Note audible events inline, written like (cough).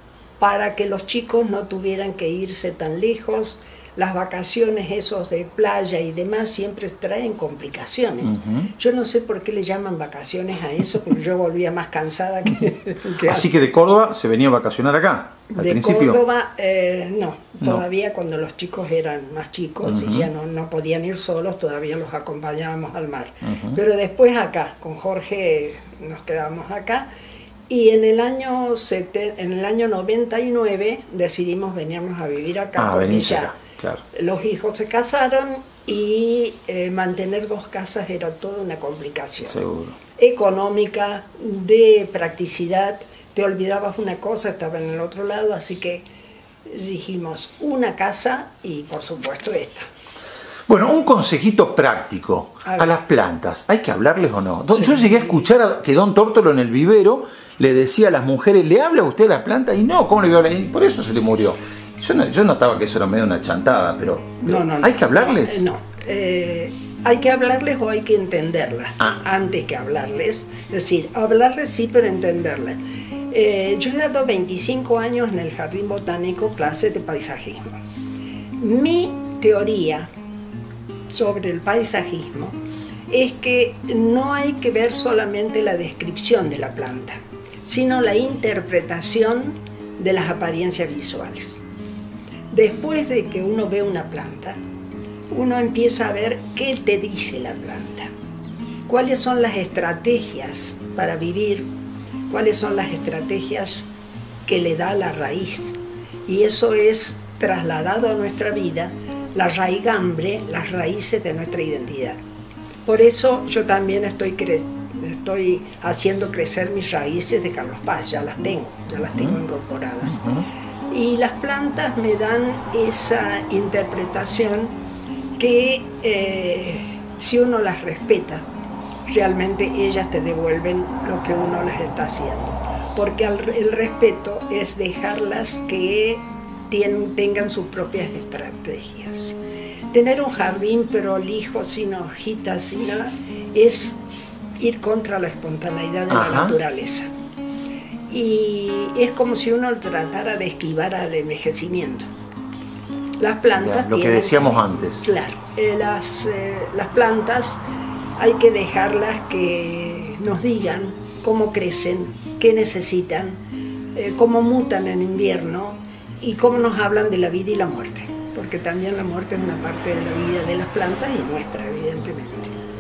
para que los chicos no tuvieran que irse tan lejos las vacaciones esos de playa y demás siempre traen complicaciones. Yo no sé por qué le llaman vacaciones a eso, porque yo volvía más cansada que... (laughs) Así que de Córdoba se venía a vacacionar acá. Al de principio. Córdoba, eh, no, todavía cuando los chicos eran más chicos y ya no, no podían ir solos, todavía los acompañábamos al mar. Pero después acá, con Jorge nos quedamos acá y en el año sete- en el año 99 decidimos venirnos a vivir acá Ah, venís acá, claro. los hijos se casaron y eh, mantener dos casas era toda una complicación Seguro. económica, de practicidad. Te olvidabas una cosa, estaba en el otro lado, así que dijimos una casa y por supuesto esta. Bueno, un consejito práctico A las plantas. ¿Hay que hablarles o no? Yo llegué a escuchar a- que Don Tórtolo en el vivero le decía a las mujeres, ¿le habla usted a la planta? Y no, ¿cómo le voy a hablar? Y por eso se le murió. Yo, no- yo notaba que eso era medio una chantada, pero, pero No, no, no. ¿hay que hablarles? No, eh, hay que hablarles o hay que entenderlas Ah. antes que hablarles. Es decir, hablarles sí, pero entenderlas. Eh, yo he dado 25 años en el Jardín Botánico clases de paisajismo. Mi teoría sobre el paisajismo es que no hay que ver solamente la descripción de la planta, sino la interpretación de las apariencias visuales. Después de que uno ve una planta, uno empieza a ver qué te dice la planta, cuáles son las estrategias para vivir, cuáles son las estrategias que le da la raíz. Y eso es trasladado a nuestra vida, la raigambre, las raíces de nuestra identidad. Por eso yo también estoy, estoy haciendo crecer mis raíces de Carlos Paz, ya las tengo, ya las tengo incorporadas. Y las plantas me dan esa interpretación que eh, si uno las respeta, realmente ellas te devuelven lo que uno les está haciendo. Porque el respeto es dejarlas que tengan sus propias estrategias. Tener un jardín prolijo, sin hojitas, sin nada, es ir contra la espontaneidad de Ajá. la naturaleza. Y es como si uno tratara de esquivar al envejecimiento. Las plantas Ya, lo que decíamos antes. Claro, eh, las, eh, las plantas hay que dejarlas que nos digan cómo crecen, qué necesitan, eh, cómo mutan en invierno y cómo nos hablan de la vida y la muerte, porque también la muerte es una parte de la vida de las plantas y nuestra, evidentemente.